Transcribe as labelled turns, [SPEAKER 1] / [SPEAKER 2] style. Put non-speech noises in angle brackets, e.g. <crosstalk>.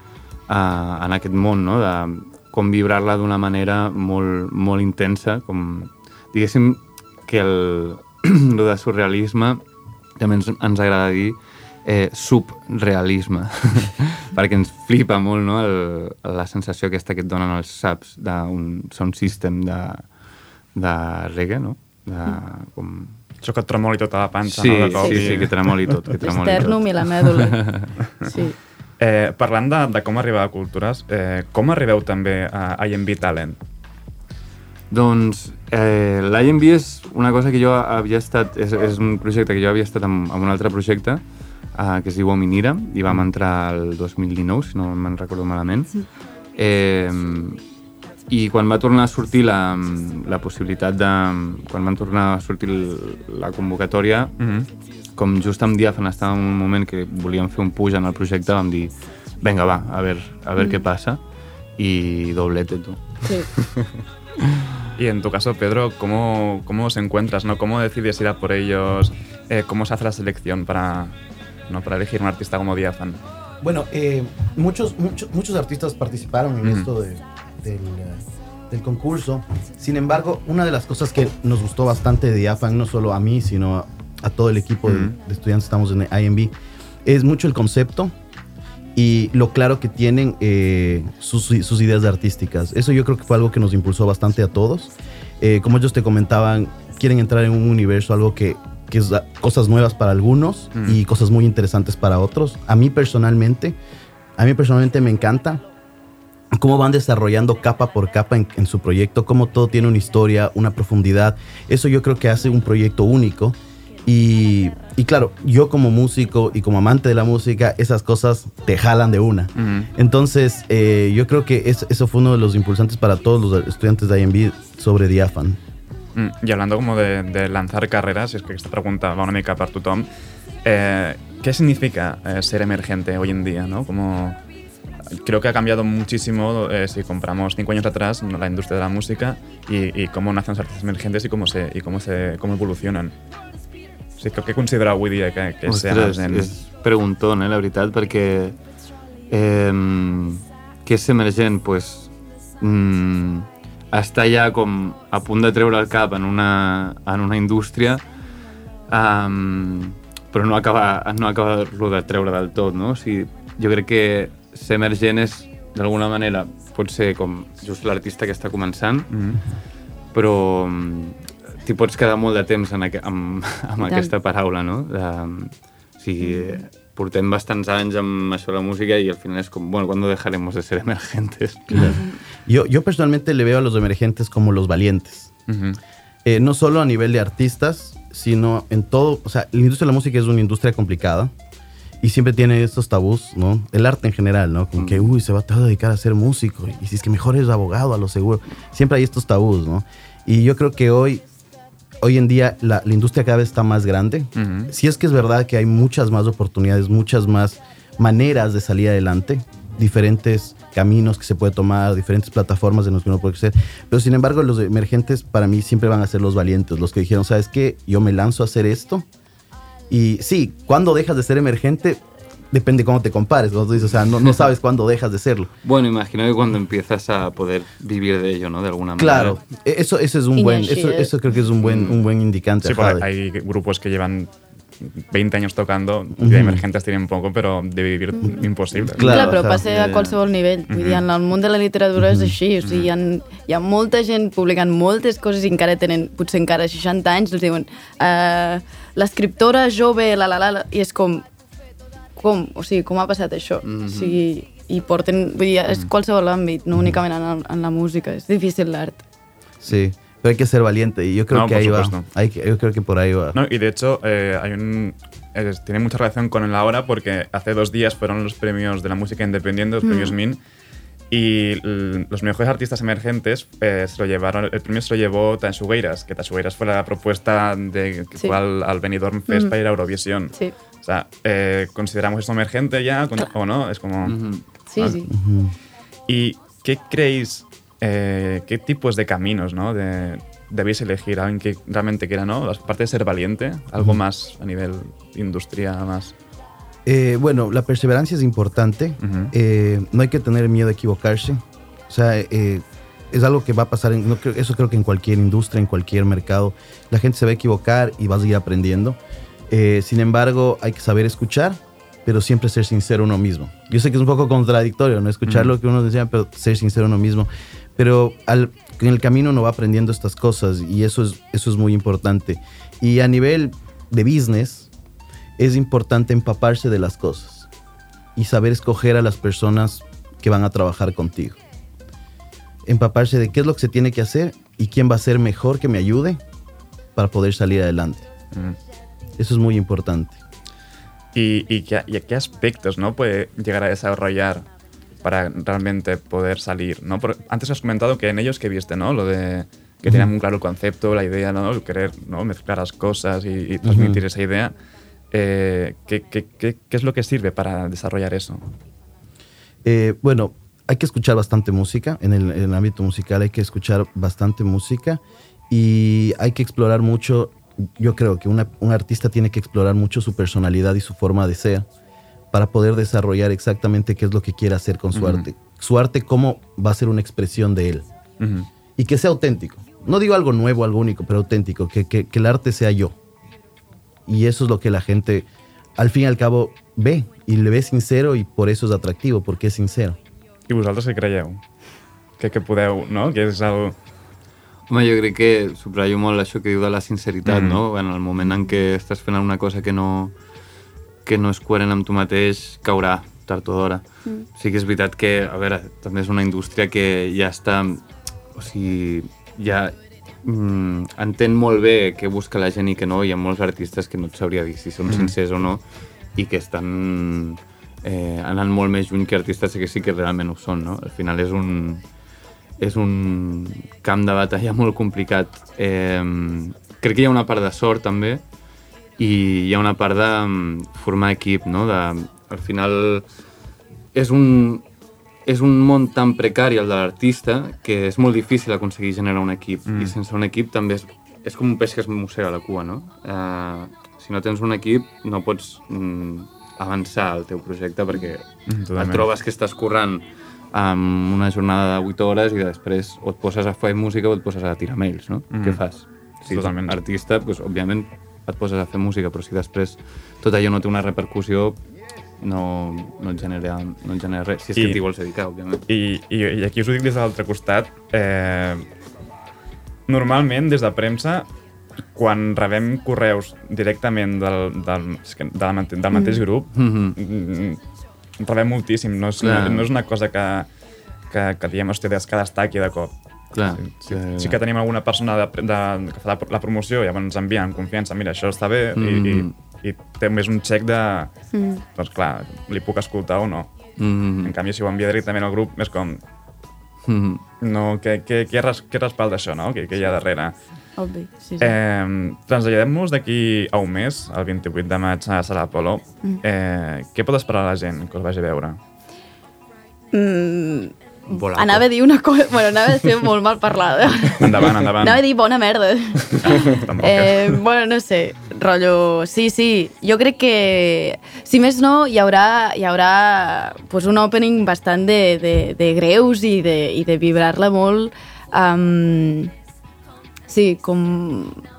[SPEAKER 1] eh, en aquest món, no? De com vibrar-la d'una manera molt, molt intensa, com diguéssim que el, <clears throat> lo de surrealisme també ens, ens agrada dir eh, subrealisme, <laughs> perquè ens flipa molt no? el, la sensació aquesta que et donen els saps d'un sound system de, de reggae, no? De, com...
[SPEAKER 2] Això que et tremoli tota la panxa,
[SPEAKER 1] Sí,
[SPEAKER 2] no? De cop
[SPEAKER 1] sí,
[SPEAKER 2] i-
[SPEAKER 1] sí, que tremoli tot, que <laughs> tremoli
[SPEAKER 3] L'esternum i la mèdula. <laughs> Sí.
[SPEAKER 2] Eh, parlant de, de com arribar a cultures, eh, com arribeu també a IMB Talent?
[SPEAKER 1] Doncs eh, l'IMB és una cosa que jo havia estat, és, és un projecte que jo havia estat amb, amb un altre projecte eh, que es diu Ominira i vam entrar el 2019, si no me'n recordo malament. Eh, I quan va tornar a sortir la, la possibilitat de... Quan van tornar a sortir la convocatòria,
[SPEAKER 2] Mhm.
[SPEAKER 1] com just amb Diàfan estava en un moment que volíem fer un puj en el projecte, vam dir, venga, va, a ver, a ver
[SPEAKER 3] Mm.
[SPEAKER 1] qué pasa. Y doblete, tú.
[SPEAKER 3] Sí. <laughs>
[SPEAKER 2] Y en tu caso, Pedro, ¿cómo, cómo os encuentras? ¿no? ¿Cómo decides ir a por ellos? Eh, ¿Cómo se hace la selección para, ¿no? para elegir un artista como Diafan?
[SPEAKER 4] Bueno, eh, muchos, muchos, muchos artistas participaron en
[SPEAKER 2] Ujú.
[SPEAKER 4] esto de- del, del concurso. Sin embargo, una de las cosas que nos gustó bastante de Diafan, no solo a mí, sino a, a todo el equipo de- de, estudiantes que estamos en IMB, es mucho el concepto y lo claro que tienen eh, sus, sus ideas artísticas. Eso yo creo que fue algo que nos impulsó bastante a todos. Eh, como ellos te comentaban, quieren entrar en un universo, algo que, que es cosas nuevas para algunos
[SPEAKER 2] Mm.
[SPEAKER 4] y cosas muy interesantes para otros. A mí personalmente, a mí personalmente me encanta cómo van desarrollando capa por capa en, en su proyecto, cómo todo tiene una historia, una profundidad. Eso yo creo que hace un proyecto único. Y, y claro, yo como músico y como amante de la música, esas cosas te jalan de una. Entonces, eh, yo creo que es- eso fue uno de los impulsantes para todos los estudiantes de IMB sobre Diafan.
[SPEAKER 2] Mm, Y hablando como de, de lanzar carreras, es que esta pregunta va una mica per tothom, eh, ¿qué significa eh, ser emergente hoy en día? ¿no? Como, creo que ha cambiado muchísimo eh, si compramos cinco años atrás la industria de la música y, y cómo nacen los artistas emergentes y cómo, se, y cómo, se, cómo evolucionan. Sí, què, què considereu avui dia que, que ser
[SPEAKER 1] Ostres,
[SPEAKER 2] emergent?
[SPEAKER 1] és preguntón, eh, la veritat, perquè eh, què és ser emergent? Pues, mm, està ja com a punt de treure el cap en una, en una indústria um, però no acaba, no acaba-lo de treure del tot, no? O sigui, jo crec que ser emergent és, d'alguna manera, pot ser com just l'artista que està començant,
[SPEAKER 2] Mm.
[SPEAKER 1] però mm, t'hi pots quedar molt de temps en aqu amb, <laughs> amb aquesta paraula, no? De, o sigui, portem bastants anys amb això de la música i al final és com, bueno, ¿cuándo dejaremos de ser emergentes? <laughs>
[SPEAKER 4] Yo, yo personalmente le veo a los emergentes como los valientes. Eh, no solo a nivel de artistas, sino en todo. O sea, la industria de la música es una industria complicada y siempre tiene estos tabús, ¿no? El arte en general, ¿no? Como que, uy, se va a dedicar a ser músico y si es que mejor eres abogado, a lo seguro. Siempre hay estos tabús, ¿no? Y yo creo que hoy, hoy en día la, la industria cada vez está más grande. Si es que es verdad que hay muchas más oportunidades, muchas más maneras de salir adelante, diferentes caminos que se puede tomar, diferentes plataformas en las que uno puede crecer. Pero sin embargo, los emergentes para mí siempre van a ser los valientes, los que dijeron, ¿sabes qué? Yo me lanzo a hacer esto. Y sí, cuando dejas de ser emergente, depende cómo te compares. Dices, o sea, no, no sabes <laughs> cuándo dejas de serlo.
[SPEAKER 1] Bueno, imagino que cuando empiezas a poder vivir de ello, ¿no? De alguna manera.
[SPEAKER 4] Claro, e- eso, eso es un buen, eso, eso creo que es un buen, un buen indicante.
[SPEAKER 2] Sí, porque hay grupos que llevan 20 años tocando,
[SPEAKER 4] Ujú.
[SPEAKER 2] de emergentes tienen poco, però de vivir impossible.
[SPEAKER 3] Clar, però passa a qualsevol nivell. Vull dir, en el món de la literatura és així. O sigui, hi ha, hi ha molta gent publicant moltes coses i encara tenen, potser encara 60 anys, els diuen uh, l'escriptora jove, la, la, la, la, i és com, com? O sigui, com ha passat això?
[SPEAKER 4] Mhm.
[SPEAKER 3] O sigui, i porten, vull dir, és qualsevol àmbit, no únicament en, en la música. És difícil l'art.
[SPEAKER 4] Sí, pero hay que ser valiente y yo creo
[SPEAKER 2] No,
[SPEAKER 4] que
[SPEAKER 2] por
[SPEAKER 4] ahí
[SPEAKER 2] supuesto.
[SPEAKER 4] va. Hay que, yo creo que por ahí va.
[SPEAKER 2] No, y de hecho, eh, hay un, es- tiene mucha relación con el ahora porque hace dos días fueron los premios de la música independiente, los
[SPEAKER 3] Mm.
[SPEAKER 2] premios MIN, y los mejores artistas emergentes eh, se lo llevaron, el premio se lo llevó Tansugueiras, que Tansugueiras fue la propuesta de que
[SPEAKER 3] Sí.
[SPEAKER 2] fue al, al Benidorm Fest
[SPEAKER 3] Mm.
[SPEAKER 2] para ir a Eurovisión.
[SPEAKER 3] Sí.
[SPEAKER 2] O sea, eh, ¿consideramos esto emergente ya o no? Es como...
[SPEAKER 3] Sí,
[SPEAKER 2] Vale.
[SPEAKER 3] sí.
[SPEAKER 2] ¿Y qué creéis, eh, qué tipos de caminos ¿no? de, debéis elegir? Alguien que realmente quiera, ¿no? Aparte de ser valiente, algo más a nivel industria, más...
[SPEAKER 4] Eh, bueno, la perseverancia es importante. Eh, no hay que tener miedo a equivocarse. O sea, eh, es algo que va a pasar, en, no creo- eso creo que en cualquier industria, en cualquier mercado, la gente se va a equivocar y va a seguir aprendiendo. Eh, sin embargo, hay que saber escuchar, pero siempre ser sincero uno mismo. Yo sé que es un poco contradictorio, no escuchar lo que uno decía, pero ser sincero uno mismo. Pero al, en el camino uno va aprendiendo estas cosas y eso es, eso es muy importante. Y a nivel de business, es importante empaparse de las cosas y saber escoger a las personas que van a trabajar contigo. Empaparse de qué es lo que se tiene que hacer y quién va a ser mejor que me ayude para poder salir adelante. Eso es muy importante.
[SPEAKER 2] ¿Y, y qué, y qué aspectos ¿no? puede llegar a desarrollar para realmente poder salir? ¿no? Por- antes has comentado que en ellos que viste, ¿no? Lo de que tenían muy claro el concepto, la idea, ¿no? El querer ¿no? mezclar las cosas y, y transmitir esa idea. Eh, ¿qué, qué, qué, qué es lo que sirve para desarrollar eso?
[SPEAKER 4] Eh, bueno, hay que escuchar bastante música. En el, en el ámbito musical hay que escuchar bastante música y hay que explorar mucho. Yo creo que una- un artista tiene que explorar mucho su personalidad y su forma de ser para poder desarrollar exactamente qué es lo que quiere hacer con su
[SPEAKER 2] Ujú.
[SPEAKER 4] arte. Su arte, cómo va a ser una expresión de él.
[SPEAKER 2] Ujú.
[SPEAKER 4] Y que sea auténtico. No digo algo nuevo, algo único, pero auténtico. Que, que- que el arte sea yo. Y eso es lo que la gente, al fin y al cabo, ve. Y le ve sincero y por eso es atractivo, porque es sincero.
[SPEAKER 2] I vosaltres què creieu? Que, que podeu, no? Que és el...
[SPEAKER 1] Home, jo crec que subratllo molt això que diu de la sinceritat,
[SPEAKER 2] Mm.
[SPEAKER 1] no? En el moment en què estàs fent una cosa que no, que no és coherent amb tu mateix, caurà tard o d'hora.
[SPEAKER 3] Mm.
[SPEAKER 1] Sí que és veritat que, a veure, també és una indústria que ja està... O sigui, ja mm, entén molt bé què busca la gent i que no. Hi ha molts artistes que no et sabria dir si són
[SPEAKER 2] Mm.
[SPEAKER 1] sincers o no i que estan eh, anant molt més lluny que artistes que sí que realment ho són, no? Al final és un, és un camp de batalla <laughs> molt complicat. Eh, crec que hi ha una part de sort també i hi ha una part de mm, formar equip, no? De, al final és un, és un món tan precari el de l'artista que és molt difícil aconseguir generar un equip
[SPEAKER 2] Mm.
[SPEAKER 1] i sense un equip també és, és com un peix que es mossega la cua, no? Eh, si no tens un equip no pots mm, avançar el teu projecte perquè
[SPEAKER 2] Mm, totalment.
[SPEAKER 1] et trobes que estàs currant amb una jornada de 8 hores i després o et poses a fer música o et poses a tirar mails, no?
[SPEAKER 2] Mm.
[SPEAKER 1] Què fas? Si ets
[SPEAKER 2] Totalment.
[SPEAKER 1] artista, doncs, òbviament et poses a fer música, però si després tot allò no té una repercussió, no, no, et, genera, no et genera res. Si és
[SPEAKER 2] I-
[SPEAKER 1] que t'hi vols dedicar, òbviament.
[SPEAKER 2] I, i, I aquí us ho dic des de l'altre costat. Eh, normalment, des de premsa, quan rebem correus directament del, del, és que de la, mate- del mateix
[SPEAKER 1] Mm.
[SPEAKER 2] grup,
[SPEAKER 1] Mhm.
[SPEAKER 2] mm, rebem moltíssim. No és,
[SPEAKER 1] Clar.
[SPEAKER 2] no, no és una cosa que, que, que diem, hòstia, des que destaqui de cop.
[SPEAKER 1] Clar,
[SPEAKER 2] Sí, sí,
[SPEAKER 1] que-
[SPEAKER 2] sí que tenim alguna persona de, de, que fa la, la promoció i llavors ens envia amb confiança, mira, això està bé,
[SPEAKER 1] Mhm.
[SPEAKER 2] i, i, i té més un xec de...
[SPEAKER 3] Mm.
[SPEAKER 2] Doncs clar, li puc escoltar o no.
[SPEAKER 1] Mhm.
[SPEAKER 2] En canvi, si ho envia directament al grup, és com...
[SPEAKER 1] Mhm.
[SPEAKER 2] No, què, què, què, res, què respalda això, no? Què, què hi ha darrere?
[SPEAKER 3] Obvi, sí, sí.
[SPEAKER 2] Eh, Traslladem-nos d'aquí a un mes, el 28 de maig a Sala Apolo.
[SPEAKER 3] Mm.
[SPEAKER 2] Eh, què pot esperar la gent que us vagi a veure?
[SPEAKER 3] Mm,
[SPEAKER 1] Volaco.
[SPEAKER 3] anava a dir una cosa... Bueno, anava a ser molt mal parlada. <laughs>
[SPEAKER 2] Endavant, endavant.
[SPEAKER 3] Anava a dir bona merda. <laughs>
[SPEAKER 2] Tampoc.
[SPEAKER 3] Eh, bueno, no sé, rotllo... Sí, sí, jo crec que, si més no, hi haurà, hi haurà pues, un opening bastant de, de, de greus i de, i de vibrar-la molt. Um, sí, com